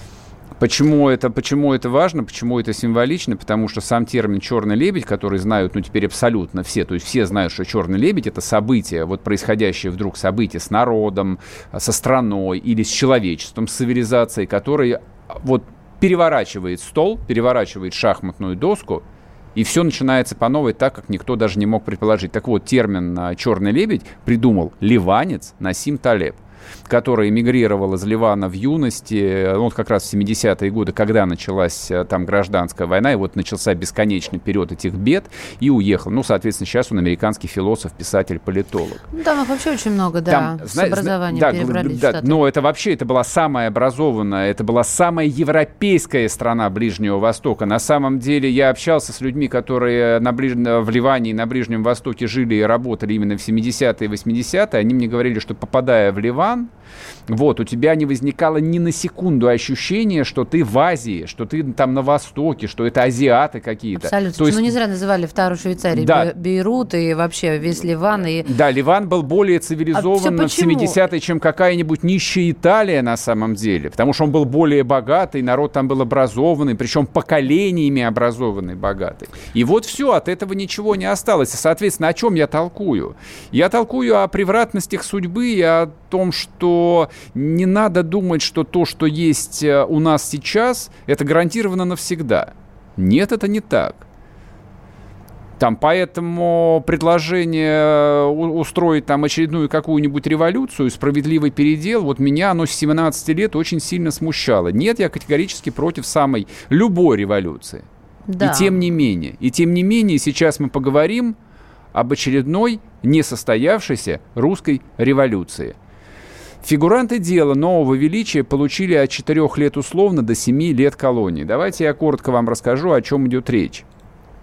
Почему это, почему это важно, почему это символично? Потому что сам термин «черный лебедь», который знают, ну, теперь абсолютно все, то есть все знают, что «черный лебедь» — это событие, вот происходящее вдруг событие с народом, со страной или с человечеством, с цивилизацией, который вот переворачивает стол, переворачивает шахматную доску, и все начинается по новой так, как никто даже не мог предположить. Так вот, термин а, «черный лебедь» придумал ливанец Насим Талеб который эмигрировал из Ливана в юности, ну, вот как раз в 70-е годы, когда началась э, там гражданская война, и вот начался бесконечный период этих бед, и уехал. Ну, соответственно, сейчас он американский философ, писатель, политолог. Ну, Там их вообще очень много, да, Там, с зна- образованием да, перебрались да, но это вообще, это была самая образованная, это была самая европейская страна Ближнего Востока. На самом деле я общался с людьми, которые на Ближ... в Ливане и на Ближнем Востоке жили и работали именно в 70-е и 80-е. Они мне говорили, что попадая в Ливан, from вот, у тебя не возникало ни на секунду ощущения, что ты в Азии, что ты там на Востоке, что это азиаты какие-то. Абсолютно. То есть, Ну, не зря называли вторую Швейцарию Да. Бе- Бейрут и вообще весь Ливан. И... Да, Ливан был более цивилизован А в всё почему? 70-е, чем какая-нибудь нищая Италия на самом деле. Потому что он был более богатый, народ там был образованный, причем поколениями образованный, богатый. И вот все, от этого ничего не осталось. Соответственно, о чем я толкую? Я толкую о превратностях судьбы и о том, что не надо думать, что то, что есть э, у нас сейчас, это гарантированно навсегда. Нет, это не так. Там, поэтому предложение э, устроить там очередную какую-нибудь революцию, справедливый передел, вот меня оно с 17 лет очень сильно смущало. Нет, я категорически против самой любой революции. Да. И тем не менее, и тем не менее, сейчас мы поговорим об очередной несостоявшейся русской революции. Фигуранты дела нового величия получили от 4 лет условно до 7 лет колонии. Давайте я коротко вам расскажу, о чем идет речь.